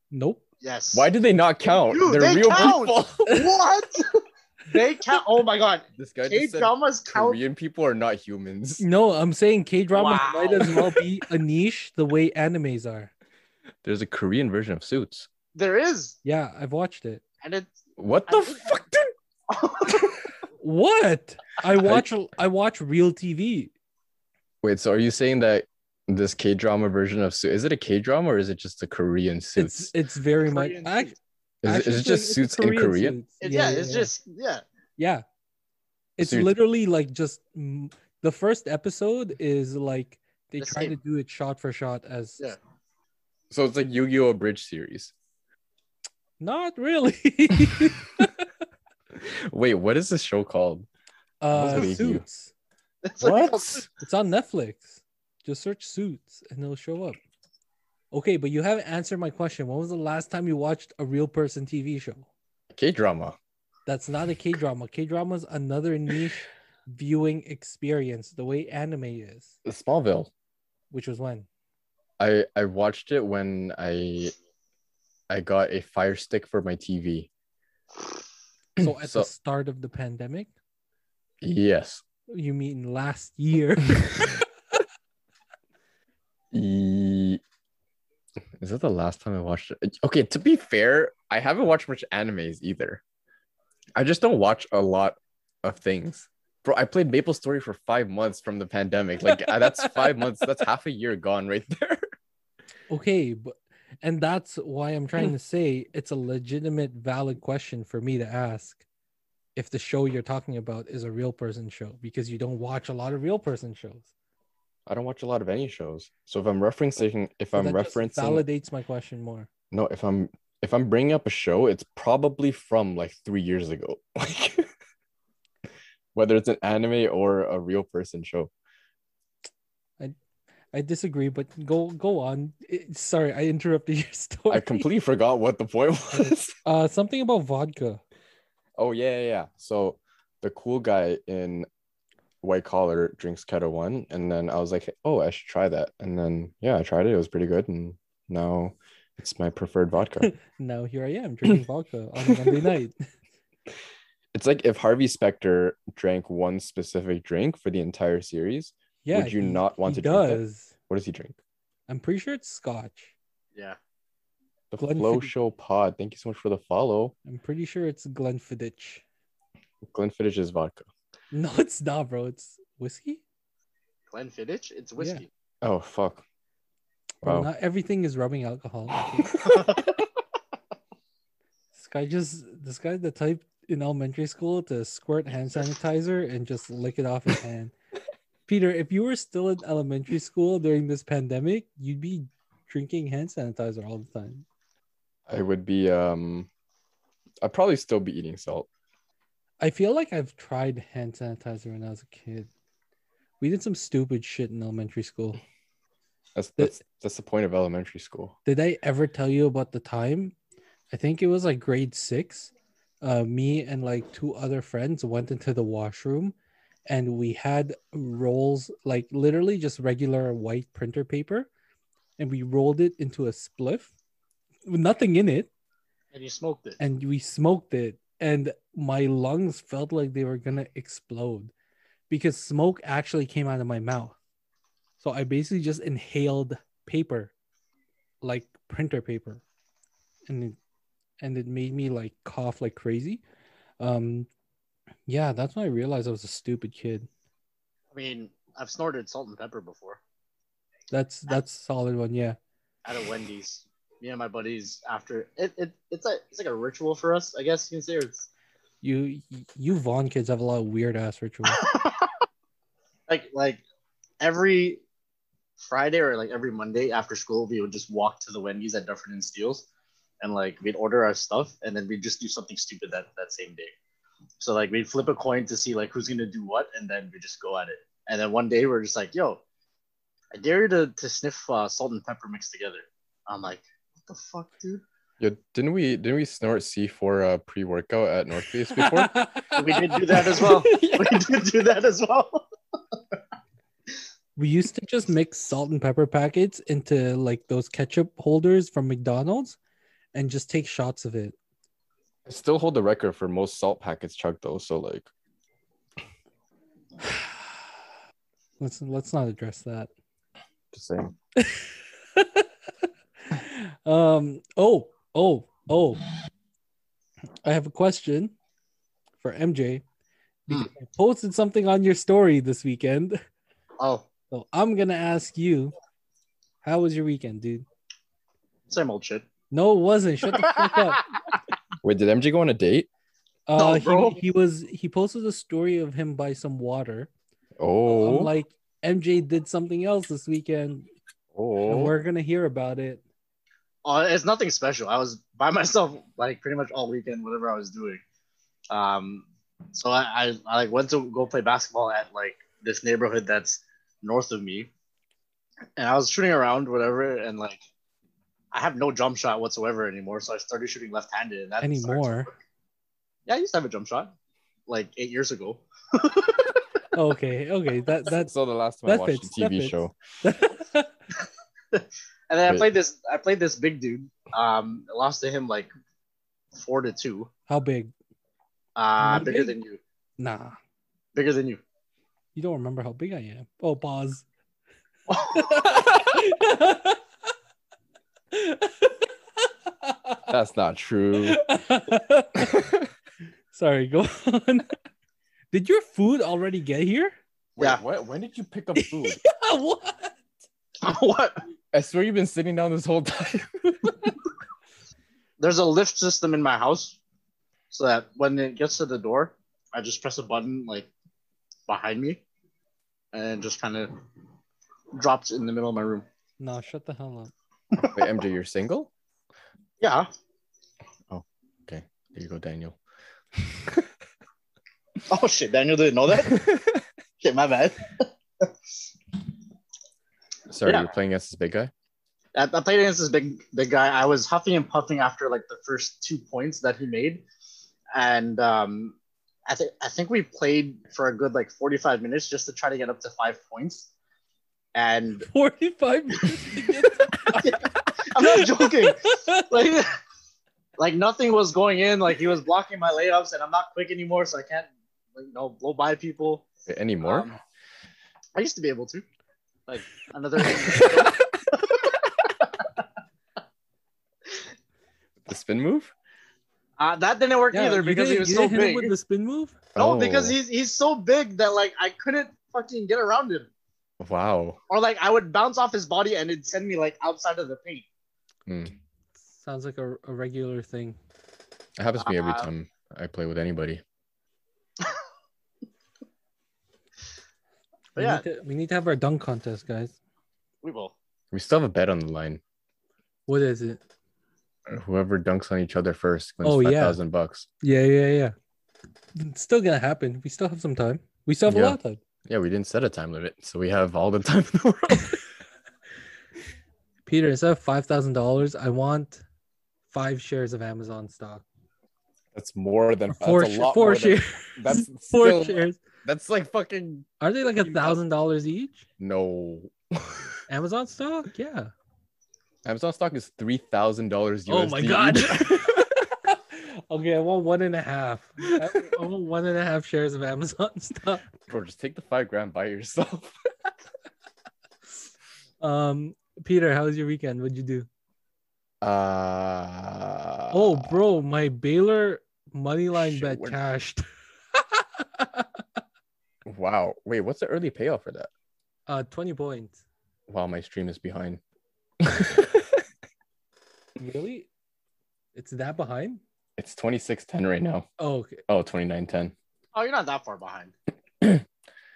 Nope. Yes. Why do they not count? Dude, They're they real count! people. what? they count. Oh my god. this guy K just said dramas count. Korean people are not humans. No, I'm saying K dramas Wow. might as well be a niche the way animes are. There's a Korean version of Suits. There is, Yeah, I've watched it. and it's What I the think- fuck, dude? What? I watch I watch real TV. Wait, so are you saying that this K drama version of Suits is it a K drama or is it just a Korean Suits? It's it's very much Korean act- Suits. is, it, actually, is it just it's Suits in Korean Korean? Suits. It- yeah, it's just yeah. yeah. It's Suits. literally like just mm, the first episode is like they The try to same. do it shot for shot as Yeah. So it's like Yu-Gi-Oh! Bridge series. not really. Wait, what is this show called? uh, Wasn't it you? suits. It's like- It's on Netflix. Just search Suits and it'll show up. Okay, but you haven't answered my question. When was the last time you watched a real person TV show? K drama. That's not a K drama. K drama is another niche viewing experience, the way anime is, Smallville. which was when? I I watched it when I I got a fire stick for my TV. So at So- the start of the pandemic? Yes. You mean last year? E- Is that the last time I watched it? Okay, to be fair, I haven't watched much animes either. I just don't watch a lot of things. Bro, I played Maple Story for five months from the uh, pandemic. Like that's five months. That's half a year gone right there. okay, but and that's why I'm trying to say it's a legitimate, valid question for me to ask if the show you're talking about is a real person show because you don't watch a lot of real person shows. I don't watch a lot of any shows. So if I'm referencing, if So I'm that just referencing, validates my question more. no, if I'm if I'm bringing up a show, it's probably from like three years ago. Like whether it's an anime or a real person show. I disagree, but go go on. It- sorry, I interrupted your story. I completely forgot what the point was. uh something about vodka. Oh yeah, yeah, yeah. So the cool guy in white collar drinks Keto One, and then I was like, oh, I should try that. And then yeah, I tried it. It was pretty good, and now it's my preferred vodka. Now here I am drinking vodka on a Monday night. It's like if Harvey Specter drank one specific drink for the entire series. Yeah, Would you he- not want he to drink it? does. What does he drink? I'm pretty sure it's Scotch. Yeah. The Glenfiddich. Flow Show Pod. Thank you so much for the follow. I'm pretty sure it's Glenfiddich. Glenfiddich is vodka. No, it's not, bro. It's whiskey. Glenfiddich? It's whiskey. Oh fuck. Bro, Wow. not everything is rubbing alcohol. okay? this guy just this guy's the type in elementary school to squirt hand sanitizer and just lick it off his hand. Peter, if you were still in elementary school during this pandemic, you'd be drinking hand sanitizer all the time. I would be um I'd probably still be eating salt. I feel like I've tried hand sanitizer when I was a kid. We did some stupid shit in elementary school. That's The- that's that's the point of elementary school. Did I ever tell you about the time? I think it was like grade six. Uh, me and like two other friends went into the washroom and we had rolls, like literally just regular white printer paper, and we rolled it into a spliff with nothing in it and you smoked it. and we smoked it and my lungs felt like they were gonna explode because smoke actually came out of my mouth so i basically just inhaled paper like printer paper and it, and it made me like cough like crazy um yeah that's when i realized i was a stupid kid I mean, I've snorted salt and pepper before that's that's a solid one yeah at a Wendy's. Me and my buddies after it, it it's like it's like a ritual for us, I guess you can say. It's, you you vaughn kids have a lot of weird ass rituals like like every Friday or like every Monday after school, we would just walk to the Wendy's at Dufferin and Steele's, and like we'd order our stuff, and then we'd just do something stupid that that same day. So like we'd flip a coin to see like who's gonna do what, and then we just go at it. And then one day we're just like, "Yo, I dare you to to sniff uh, salt and pepper mixed together." I'm like, "What the fuck, dude?" Yeah, didn't we didn't we snort C4 uh, pre-workout at North Face before? We did do that as well. Yeah. We did do that as well. We used to just mix salt and pepper packets into like those ketchup holders from McDonald's and just take shots of it. I still hold the record for most salt packets chugged though, so like Let's let's not address that. just saying. um oh, oh, oh. I have a question for MJ. Because Hmm. I posted something on your story this weekend. Oh, So I'm gonna ask you, how was your weekend, dude? same old shit. No, it wasn't. Shut the fuck up. Wait, did MJ go on a date? No, Uh, bro. he, he was he posted a story of him by some water. Oh, I'm like MJ did something else this weekend, and oh. we're gonna hear about it. Uh, it's nothing special. I was by myself like pretty much all weekend, whatever I was doing. Um, so I, I, I like went to go play basketball at like this neighborhood that's north of me, and I was shooting around whatever, and like I have no jump shot whatsoever anymore. So I started shooting left-handed. And that starts- Anymore? Yeah, I used to have a jump shot like eight years ago. Oh, Okay, okay, that that's so the last time I that watched fits, a that TV fits. show. And then I Wait. played this. I played this big dude. Um, I lost to him like four to two. how big? Uh, Not bigger big. than you. Nah, Bigger than you. you don't remember how big I am. Oh, pause. That's not true. Sorry, go on. Did your food already get here? Wait, Yeah. what, when did you pick up food? what? what? I swear you've been sitting down this whole time. there's a lift system in my house, so that when it gets to the door, I just press a button like behind me, and just kind of drops in the middle of my room. No, shut the hell up. Wait, MJ, you're single? Yeah. There you go, Daniel. Oh shit, Daniel didn't know that. shit, my bad. Sorry, Yeah. you're playing against this big guy. I, I played against this big big guy. I was huffing and puffing after like the first two points that he made, and um, I think I think we played for a good like forty five minutes just to try to get up to five points. And 45 minutes to get to I'm not joking. like, like nothing was going in. Like he was blocking my layups, and I'm not quick anymore, so I can't like you know blow by people. Wait, Any more? Um, I used to be able to. Like another. the spin move? uh, that didn't work Yeah, either you because he didn't- was you so didn't hit him big. with the spin move. No, because he's he's so big that like I couldn't fucking get around him. Oh, wow. Or like I would bounce off his body and it'd send me like outside of the paint. Sounds like a, a regular thing. It happens to me every Uh, time I play with anybody. But We, yeah. need to, we need to have our dunk contest, guys. We will. We still have a bet on the line. What is it? Whoever dunks on each other first wins Oh, yeah. five thousand bucks. Yeah, yeah, yeah. It's still gonna happen. We still have some time. We still have a Yeah. lot of time. Yeah, we didn't set a time limit, so we have all the time in the world. Peter, instead of five thousand dollars, I want five shares of Amazon stock. That's more than Or four, sh- four shares. four shares. that's like fucking Are they like a thousand dollars each? no. Amazon stock? Yeah. Amazon stock is three thousand dollars. Oh my god. E? okay, I want one and a half. I, I want one and a half shares of Amazon stock. Bro, just take the five grand by yourself. Um, Peter, how was your weekend? What'd you do? Uh oh, bro, my Baylor money line shit, bet what- cashed. Wow. Wait, what's the early payoff for that? Uh, twenty points. Wow, my stream is behind. Really? It's that behind? it's 2610 right now. Oh, okay. Oh, 2910. Oh, you're not that far behind.